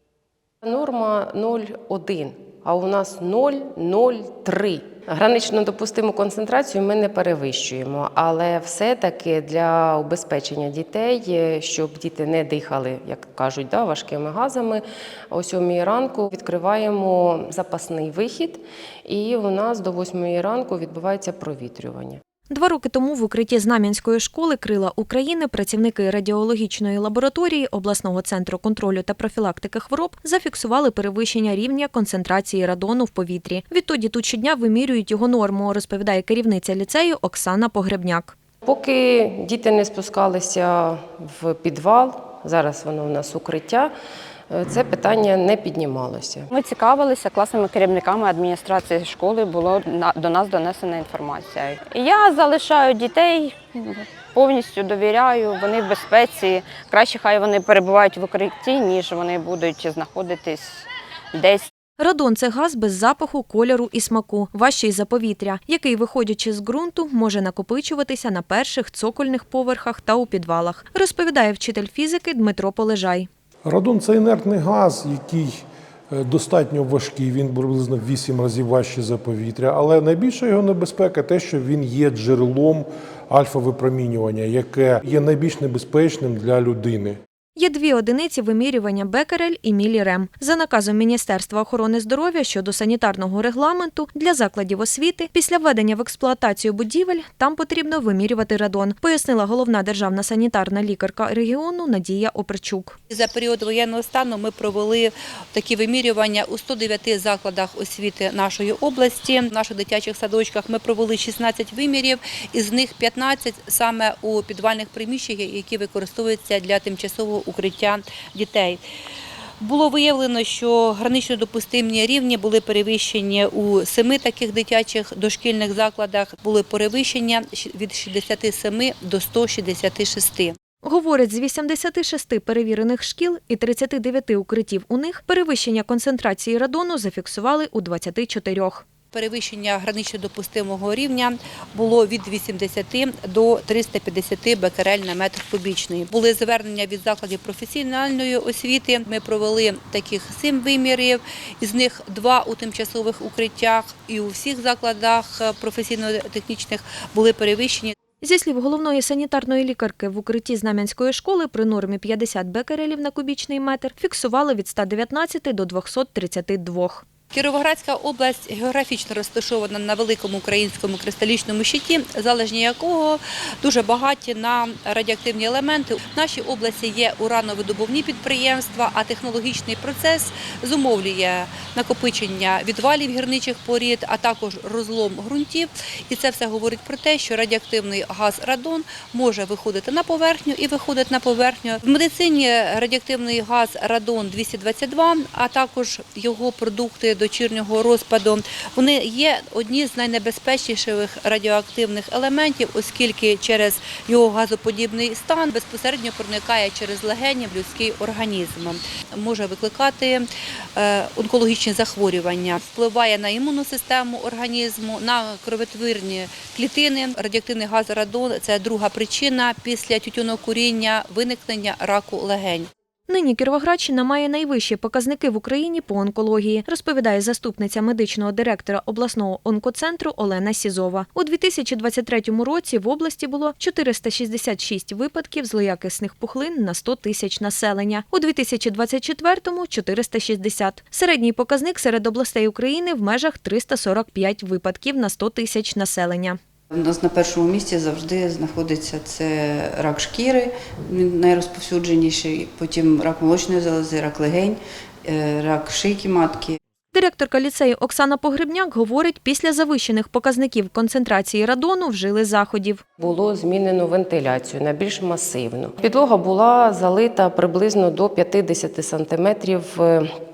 Норма 0,1, а у нас 0,03. Гранично допустиму концентрацію ми не перевищуємо, але все-таки для убезпечення дітей, щоб діти не дихали, як кажуть, да, важкими газами, о 7 ранку відкриваємо запасний вихід, і у нас до 8 ранку відбувається провітрювання. Два роки тому в укритті Знам'янської школи Крила України працівники радіологічної лабораторії обласного центру контролю та профілактики хвороб зафіксували перевищення рівня концентрації радону в повітрі. Відтоді тут щодня вимірюють його норму, розповідає керівниця ліцею Оксана Погребняк. Поки діти не спускалися в підвал, зараз воно в нас укриття, е, це питання не піднімалося. Ми цікавилися класними керівниками адміністрації школи. Було до нас донесена інформація. Я залишаю дітей, повністю довіряю. Вони в безпеці. Краще хай вони перебувають в укритті, ніж вони будуть знаходитись десь Радон це газ без запаху, кольору і смаку, важчий за повітря, який, виходячи з ґрунту, може накопичуватися на перших цокольних поверхах та у підвалах, розповідає вчитель фізики Дмитро Полежай. Радон це інертний газ, який е, достатньо важкий, він приблизно в 8 разів важчий за повітря. Але найбільша його небезпека те, що він є джерелом альфа-випромінювання, яке є найбільш небезпечним для людини. Є дві одиниці вимірювання Бекерель і Мілі-Рем. За наказом Міністерства охорони здоров'я щодо санітарного регламенту для закладів освіти після введення в експлуатацію будівель там потрібно вимірювати радон, пояснила головна державна санітарна лікарка регіону Надія Оперчук. За період воєнного стану ми провели такі вимірювання у 109 закладах освіти нашої області. В наших дитячих садочках ми провели 16 вимірів, із них 15 саме у підвальних приміщеннях, які використовуються для тимчасового укриття дітей. Було виявлено, що гранично допустимі рівні були перевищені у семи таких дитячих дошкільних закладах. Були перевищення від 67 до 166. Говорить, з 86 перевірених шкіл і 39 укриттів у них перевищення концентрації радону зафіксували у 24. Перевищення гранично допустимого рівня було від 80 до 350 бекерель на метр кубічний. Були звернення від закладів професіональної освіти. Ми провели таких сім вимірів, із них два у тимчасових укриттях і у всіх закладах професійно-технічних були перевищені. Зі слів головної санітарної лікарки в укритті Знам'янської школи при нормі 50 бекерелів на кубічний метр фіксували від 119 до 232. Кіровоградська область географічно розташована на великому українському кристалічному щиті, залежні якого дуже багаті на радіоактивні елементи. В нашій області є урановидобувні підприємства, а технологічний процес зумовлює накопичення відвалів гірничих порід, а також розлом ґрунтів. І це все говорить про те, що радіоактивний газ радон може виходити на поверхню і виходить на поверхню. В медицині радіоактивний газ радон 222, а також його продукти дочірнього розпаду. Вони є одні з найнебезпечніших радіоактивних елементів, оскільки через його газоподібний стан безпосередньо проникає через легені в людський організм. Може викликати е, онкологічні захворювання, впливає на імунну систему організму, на кровотвірні клітини. Радіоактивний газ радон це друга причина після тютюнокуріння виникнення раку легень. Нині Кіровоградщина має найвищі показники в Україні по онкології, розповідає заступниця медичного директора обласного онкоцентру Олена Сізова. У 2023 році в області було 466 випадків злоякісних пухлин на 100 тисяч населення. У 2024 – 460. Середній показник серед областей України в межах 345 випадків на 100 тисяч населення. У нас на першому місці завжди знаходиться це рак шкіри, він найрозповсюдженіший, потім рак молочної залози, рак легень, е, рак шийки матки. Директорка ліцею Оксана Погребняк говорить, після завищених показників концентрації радону вжили заходів. Було змінено вентиляцію на більш масивну. Підлога була залита приблизно до 50 сантиметрів е,